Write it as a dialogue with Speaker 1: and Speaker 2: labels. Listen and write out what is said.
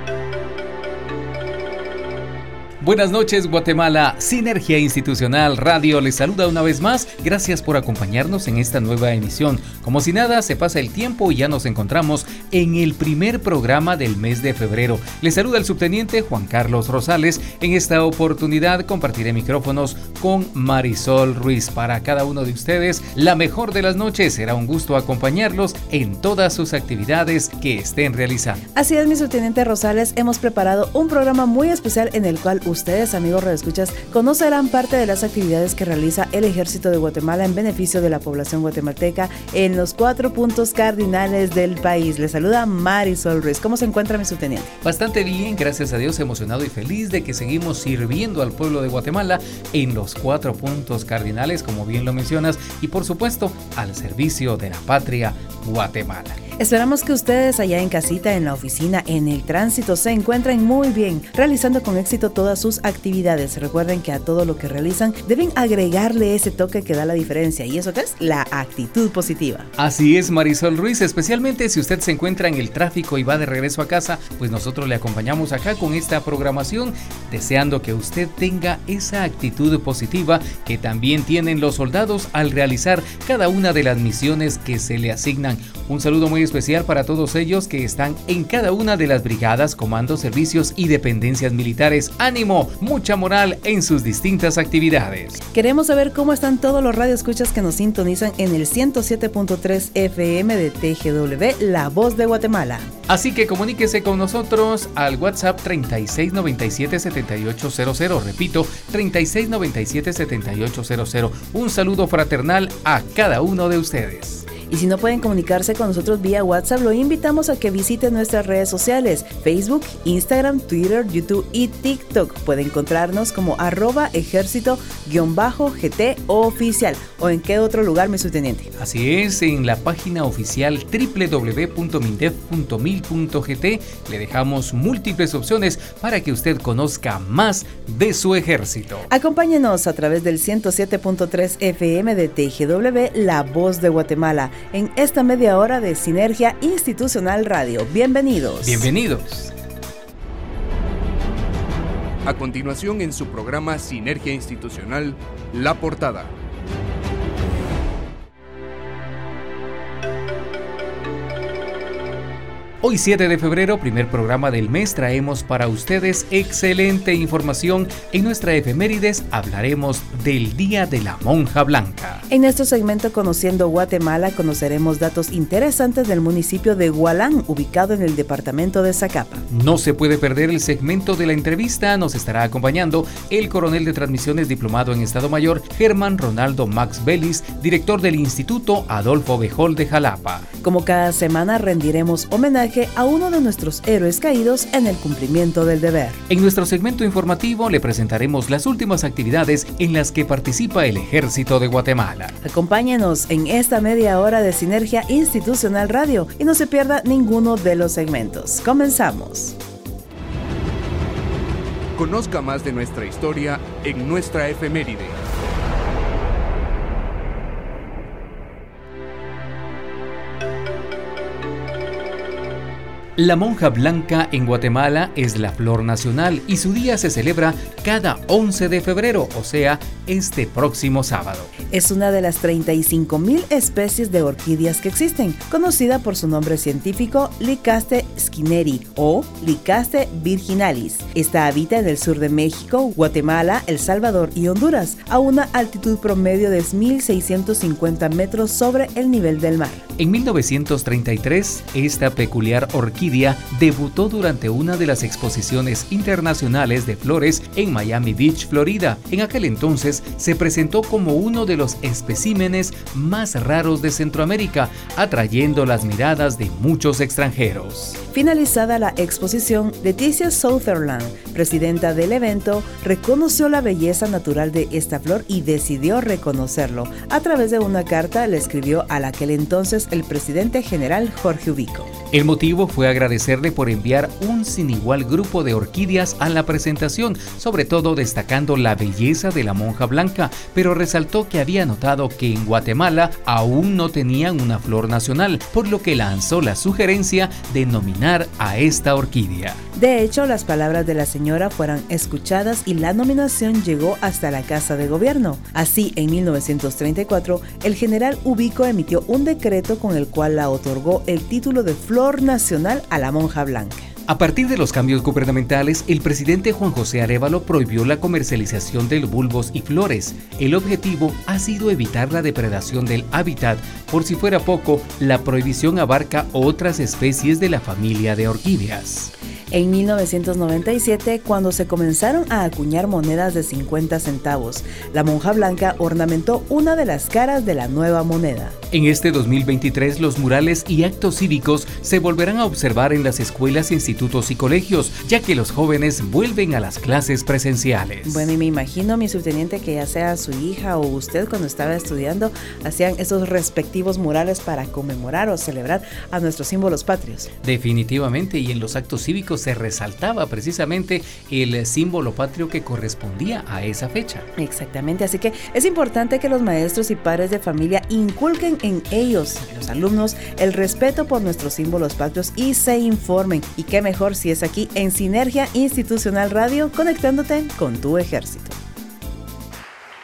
Speaker 1: Buenas noches Guatemala, Sinergia Institucional Radio les saluda una vez más, gracias por acompañarnos en esta nueva emisión. Como si nada, se pasa el tiempo y ya nos encontramos en el primer programa del mes de febrero. Les saluda el subteniente Juan Carlos Rosales, en esta oportunidad compartiré micrófonos con Marisol Ruiz. Para cada uno de ustedes, la mejor de las noches, será un gusto acompañarlos en todas sus actividades que estén realizando.
Speaker 2: Así es mi subteniente Rosales, hemos preparado un programa muy especial en el cual ustedes, amigos redescuchas, conocerán parte de las actividades que realiza el Ejército de Guatemala en beneficio de la población guatemalteca en los cuatro puntos cardinales del país. Les saluda Marisol Ruiz. ¿Cómo se encuentra mi subteniente?
Speaker 1: Bastante bien, gracias a Dios, emocionado y feliz de que seguimos sirviendo al pueblo de Guatemala en los cuatro puntos cardinales, como bien lo mencionas, y por supuesto al servicio de la patria Guatemala.
Speaker 2: Esperamos que ustedes allá en casita, en la oficina, en el tránsito se encuentren muy bien, realizando con éxito todas sus actividades. Recuerden que a todo lo que realizan deben agregarle ese toque que da la diferencia y eso que es la actitud positiva.
Speaker 1: Así es, Marisol Ruiz, especialmente si usted se encuentra en el tráfico y va de regreso a casa, pues nosotros le acompañamos acá con esta programación, deseando que usted tenga esa actitud positiva que también tienen los soldados al realizar cada una de las misiones que se le asignan. Un saludo muy especial para todos ellos que están en cada una de las brigadas, comandos, servicios y dependencias militares. Ánimo, mucha moral en sus distintas actividades.
Speaker 2: Queremos saber cómo están todos los radioescuchas que nos sintonizan en el 107.3 FM de TGW, La Voz de Guatemala.
Speaker 1: Así que comuníquese con nosotros al WhatsApp 3697-7800. Repito, 3697-7800. Un saludo fraternal a cada uno de ustedes.
Speaker 2: Y si no pueden comunicarse con nosotros vía WhatsApp, lo invitamos a que visiten nuestras redes sociales, Facebook, Instagram, Twitter, YouTube y TikTok. Puede encontrarnos como arroba ejército-gt oficial. ¿O en qué otro lugar, mi subteniente?
Speaker 1: Así es, en la página oficial www.mindef.mil.gt le dejamos múltiples opciones para que usted conozca más de su ejército.
Speaker 2: Acompáñenos a través del 107.3 FM de TGW, La Voz de Guatemala en esta media hora de Sinergia Institucional Radio. Bienvenidos.
Speaker 1: Bienvenidos.
Speaker 3: A continuación en su programa Sinergia Institucional, La Portada.
Speaker 1: Hoy 7 de febrero, primer programa del mes, traemos para ustedes excelente información. En nuestra efemérides hablaremos del Día de la Monja Blanca.
Speaker 2: En nuestro segmento Conociendo Guatemala conoceremos datos interesantes del municipio de Hualán, ubicado en el departamento de Zacapa.
Speaker 1: No se puede perder el segmento de la entrevista, nos estará acompañando el coronel de transmisiones diplomado en Estado Mayor, Germán Ronaldo Max Vélez, director del Instituto Adolfo Bejol de Jalapa.
Speaker 2: Como cada semana rendiremos homenaje a uno de nuestros héroes caídos en el cumplimiento del deber.
Speaker 1: En nuestro segmento informativo le presentaremos las últimas actividades en las que participa el Ejército de Guatemala.
Speaker 2: Acompáñenos en esta media hora de Sinergia Institucional Radio y no se pierda ninguno de los segmentos. Comenzamos.
Speaker 3: Conozca más de nuestra historia en nuestra efeméride.
Speaker 1: La monja blanca en Guatemala es la flor nacional y su día se celebra cada 11 de febrero, o sea, este próximo sábado.
Speaker 2: Es una de las 35.000 especies de orquídeas que existen, conocida por su nombre científico Licaste skinneri o Licaste virginalis. Esta habita en el sur de México, Guatemala, El Salvador y Honduras, a una altitud promedio de 1.650 metros sobre el nivel del mar.
Speaker 1: En 1933, esta peculiar orquídea debutó durante una de las exposiciones internacionales de flores en Miami Beach, Florida. En aquel entonces se presentó como uno de los especímenes más raros de Centroamérica, atrayendo las miradas de muchos extranjeros.
Speaker 2: Finalizada la exposición, Leticia Sutherland, presidenta del evento, reconoció la belleza natural de esta flor y decidió reconocerlo. A través de una carta le escribió al aquel entonces el presidente general Jorge Ubico.
Speaker 1: El motivo fue agradecerle por enviar un sin igual grupo de orquídeas a la presentación, sobre todo destacando la belleza de la monja blanca, pero resaltó que había notado que en Guatemala aún no tenían una flor nacional, por lo que lanzó la sugerencia de nominar a esta orquídea.
Speaker 2: De hecho, las palabras de la señora fueron escuchadas y la nominación llegó hasta la Casa de Gobierno. Así, en 1934, el general Ubico emitió un decreto con el cual la otorgó el título de Flor Nacional a la monja blanca.
Speaker 1: A partir de los cambios gubernamentales, el presidente Juan José Arevalo prohibió la comercialización de bulbos y flores. El objetivo ha sido evitar la depredación del hábitat. Por si fuera poco, la prohibición abarca otras especies de la familia de orquídeas
Speaker 2: en 1997 cuando se comenzaron a acuñar monedas de 50 centavos. La monja blanca ornamentó una de las caras de la nueva moneda.
Speaker 1: En este 2023 los murales y actos cívicos se volverán a observar en las escuelas, institutos y colegios, ya que los jóvenes vuelven a las clases presenciales.
Speaker 2: Bueno, y me imagino, mi subteniente, que ya sea su hija o usted cuando estaba estudiando, hacían esos respectivos murales para conmemorar o celebrar a nuestros símbolos patrios.
Speaker 1: Definitivamente, y en los actos cívicos se resaltaba precisamente el símbolo patrio que correspondía a esa fecha.
Speaker 2: Exactamente, así que es importante que los maestros y padres de familia inculquen en ellos, los alumnos, el respeto por nuestros símbolos patrios y se informen. Y qué mejor si es aquí en Sinergia Institucional Radio, conectándote con tu ejército.